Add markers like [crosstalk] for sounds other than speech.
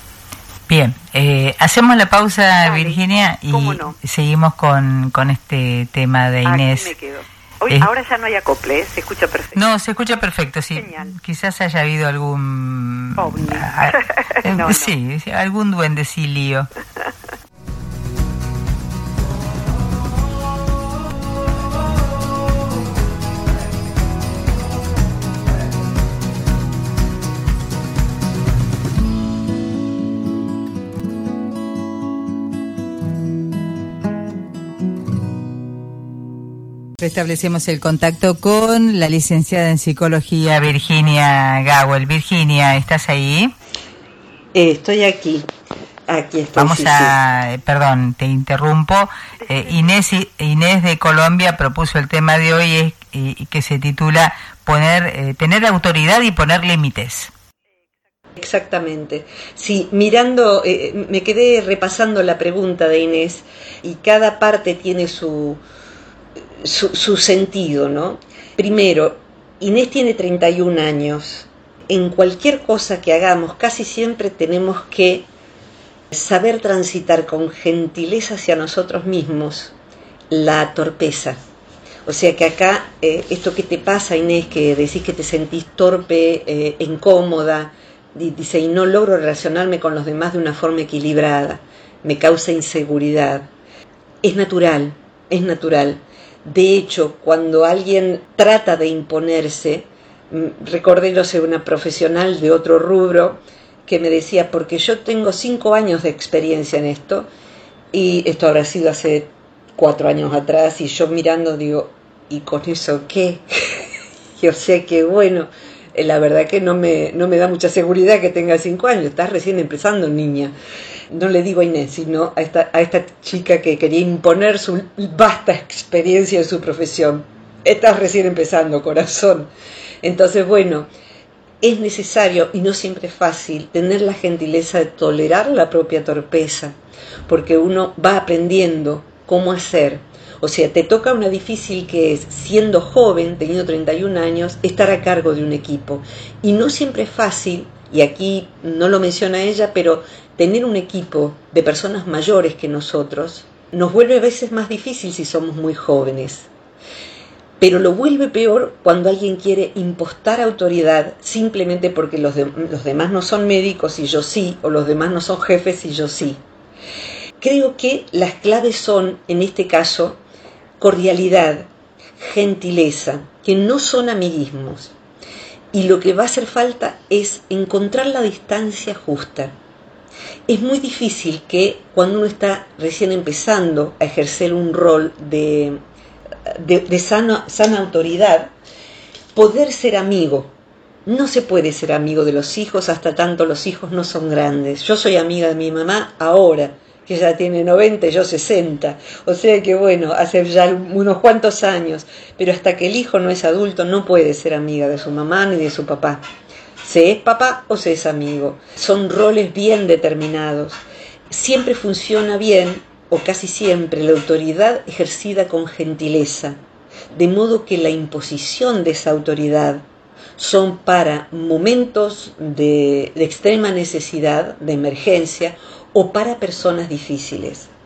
Bien, eh, hacemos la pausa, Virginia, y seguimos con, con este tema de Inés. Aquí me quedo. Hoy, ahora ya no hay acople, ¿eh? se escucha perfecto. No, se escucha perfecto, sí. Quizás haya habido algún... Ah, [laughs] eh, sí, algún duendecilio. [laughs] Restablecemos el contacto con la licenciada en psicología Virginia Gawel. Virginia, ¿estás ahí? Eh, estoy aquí. Aquí estoy. Vamos a, eh, perdón, te interrumpo. Eh, Inés, Inés de Colombia propuso el tema de hoy y, que se titula poner, tener autoridad y poner límites. Exactamente. Sí, mirando, me quedé repasando la pregunta de Inés y cada parte tiene su, su, sentido, ¿no? Primero, Inés tiene 31 años. En cualquier cosa que hagamos, casi siempre tenemos que saber transitar con gentileza hacia nosotros mismos la torpeza. O sea que acá, eh, esto que te pasa, Inés, que decís que te sentís torpe, eh, incómoda, dice, y no logro relacionarme con los demás de una forma equilibrada, me causa inseguridad. Es natural, es natural. De hecho, cuando alguien trata de imponerse, mm, recordé, no sé, una profesional de otro rubro que me decía, porque yo tengo cinco años de experiencia en esto, y esto habrá sido hace cuatro años atrás, y yo mirando digo, ¿y con eso qué? [laughs] yo sé que bueno, eh, la verdad que no me, no me da mucha seguridad que tenga cinco años, estás recién empezando, niña no le digo a Inés, sino a esta, a esta chica que quería imponer su vasta experiencia en su profesión. Estás recién empezando, corazón. Entonces, bueno, es necesario, y no siempre es fácil, tener la gentileza de tolerar la propia torpeza, porque uno va aprendiendo cómo hacer. O sea, te toca una difícil que es, siendo joven, teniendo 31 años, estar a cargo de un equipo. Y no siempre es fácil, y aquí no lo menciona ella, pero tener un equipo de personas mayores que nosotros nos vuelve a veces más difícil si somos muy jóvenes. Pero lo vuelve peor cuando alguien quiere impostar autoridad simplemente porque los, los demás no son médicos y yo sí, o los demás no son jefes y yo sí. Creo que las claves son, en este caso, cordialidad, gentileza, que no son amiguismos. Y lo que va a hacer falta es encontrar la distancia justa es muy difícil que cuando uno está recién empezando a ejercer un rol de, de, sana, sana autoridad, poder ser amigo. No se puede ser amigo de los hijos hasta tanto los hijos no son grandes. Yo soy amiga de mi mamá ahora, que ya tiene 90 y yo 60. O sea que bueno, hace ya unos cuantos años. Pero hasta que el hijo no es adulto no puede ser amiga de su mamá ni de su papá se es papá o se es amigo. Son roles bien determinados. Siempre funciona bien, o casi siempre, la autoridad ejercida con gentileza, de modo que la imposición de esa autoridad son para momentos de, extrema necesidad, de emergencia, o para personas difíciles.